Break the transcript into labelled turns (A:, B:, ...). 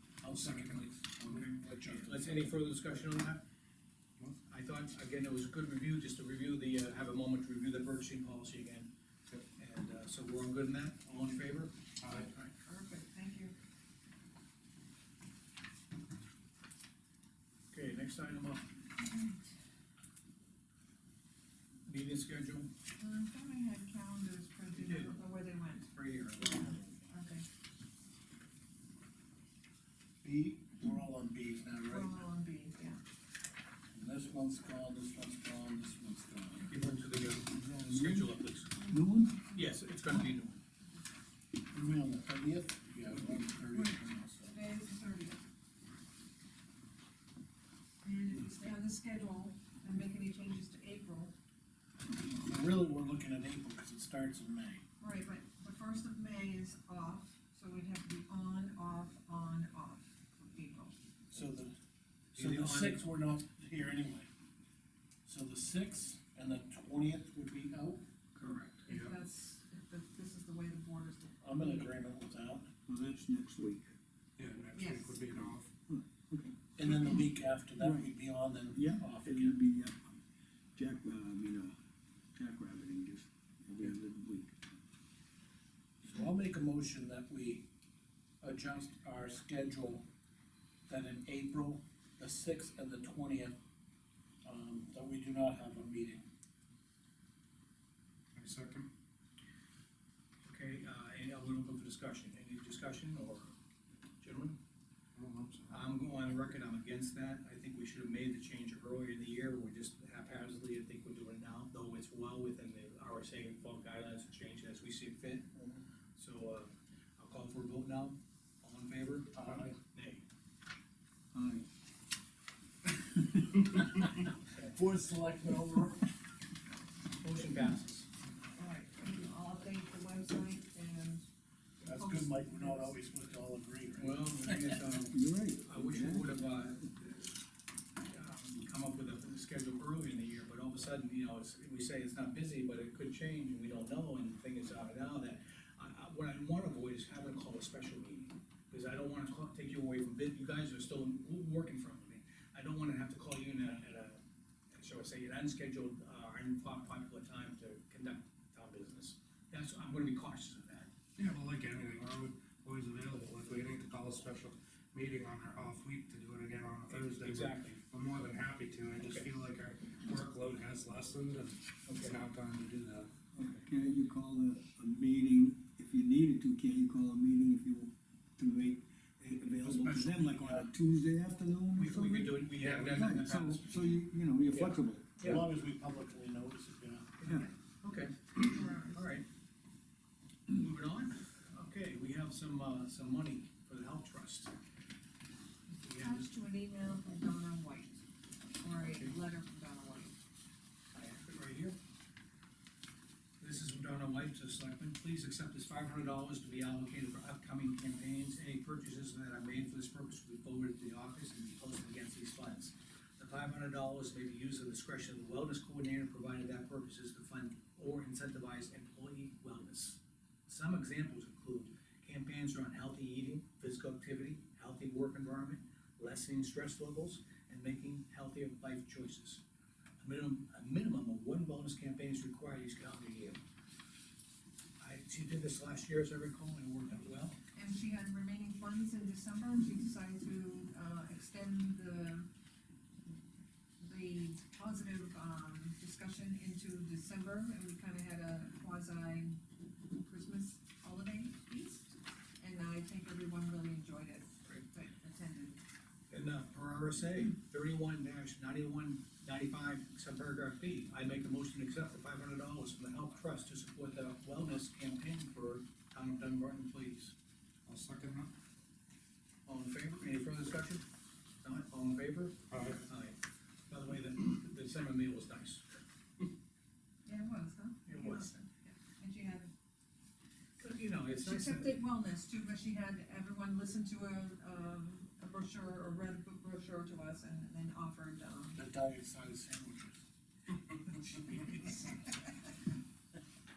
A: I'll second it.
B: Let's, any further discussion on that? I thought, again, it was a good review, just to review the, uh, have a moment to review the purchasing policy again. And, uh, so we're all good in that, all in favor?
C: perfect, thank you.
B: Okay, next item up.
C: Mm-hmm.
B: Meeting schedule,
C: Um, I thought I had calendars printed, I don't know where they went.
B: right here.
C: Okay,
A: B, we're all on B's now,
C: we're
A: right?
C: all on B, yeah.
A: And This one's gone, this one's gone, this one's gone.
B: Give one to the, uh, schedule up, please.
A: New one?
B: Yes, it's gonna be new.
A: Are we on the thirtieth? Yeah, we're on the thirtieth.
C: Today is the thirtieth. And if we stay on the schedule and make any changes to April,
A: Really, we're looking at April, because it starts in May.
C: right, but the first of May is off, so we'd have to be on, off, on, off for April.
A: So the, so
B: Either
A: the
B: on-
A: sixth, we're not here anyway. So the sixth and the twentieth would be out.
D: Correct.
C: If that's, if the- this is the way the board is.
A: I'm in agreement with that.
D: Well, that's next week.
E: Yeah, next
C: Yes.
E: week would be an off.
A: And then the week after that, we'd be on and off
D: It
A: again.
D: would be, uh, Jack, uh, I mean, uh, Jack Rabbiting just every other week.
A: So I'll make a motion that we adjust our schedule, that in April, the sixth and the twentieth, um, that we do not have a meeting.
E: I second.
B: Okay, uh, and I'm gonna open for discussion, any discussion or, gentlemen?
E: I don't know, so.
B: I'm going on record, I'm against that, I think we should have made the change earlier in the year, we're just haphazardly, I think we're doing it now, though it's well within the RSA and fall guidelines to change as we see fit. So, uh, I'll call for a vote now, all in favor?
A: Aye.
B: Nay.
D: Aye.
A: Board of Selectmen over.
B: Motion passes.
C: All right, I'll update the website and.
A: That's good, Mike, we're not always supposed to all agree, right?
B: Well, I guess, um,
D: You're right.
B: I wish we would have, uh, um, come up with a schedule earlier in the year, but all of a sudden, you know, it's, we say it's not busy, but it could change, and we don't know, and the thing is, uh, now that, I, I, what I wanna avoid is having to call a special meeting, because I don't wanna call, take you away from, bid. you guys are still working from me. I don't wanna have to call you in a, at a, shall I say, an unscheduled, uh, unpopular time to conduct town business. That's, I'm gonna be cautious of that.
E: Yeah, well, like anything, we're alwa- always available, if we need to call a special meeting on our off week to do it again on a Thursday. we're-
B: Exactly.
E: I'm more than happy to, I just
B: Okay.
E: feel like our workload has lessened and it's
B: Okay.
E: now time to do that.
D: Can't you call a, a meeting, if you needed to, can't you call a meeting if you, to make it available to
A: Special
D: them, like on a Tuesday afternoon
B: We,
D: or something?
B: we could do it, we have done it in the
D: Right, so,
B: past.
D: so you, you know, you're
B: Yeah.
D: flexible.
A: As long as we publicly notice it, yeah.
D: Yeah.
B: Okay. All
C: Alright.
B: right. Moving on, okay, we have some, uh, some money for the health trust. We have this-
C: Attached to an email from Donna White, or a letter from Donna White.
B: I have it right here. This is from Donna White to Selectmen, please accept this five hundred dollars to be allocated for upcoming campaigns, any purchases that are made for this purpose will be forwarded to the office and be posted against these funds. The five hundred dollars may be used at the discretion of the wellness coordinator, provided that purpose is to fund or incentivize employee wellness. Some examples include campaigns around healthy eating, physical activity, healthy work environment, lessening stress levels, and making healthier life choices. A minimum, a minimum of one wellness campaign is required each calendar year. I, she did this last year, as I recall, and it worked out well.
C: And she had remaining funds in December, and she decided to, uh, extend the, the positive, um, discussion into December, and we kinda had a quasi Christmas holiday feast. And I think everyone really enjoyed it, that attended.
B: And, uh, per RSA, thirty-one dash ninety-one ninety-five, subparagraph B, I make the motion to accept the five hundred dollars from the Health Trust to support the wellness campaign for town of Dunbar employees.
E: I'll second that.
B: All in favor, any further discussion? Not, all in favor?
E: Aye.
B: Aye. By the way, the, the December meal was nice.
C: Yeah, it was, huh?
B: It was.
C: And she had
B: But, you know, it's
C: She
B: nice. that-
C: accepted wellness too, but she had everyone listen to a, um, a brochure, or read a book brochure to us and then offered, um,
A: The diet size sandwiches.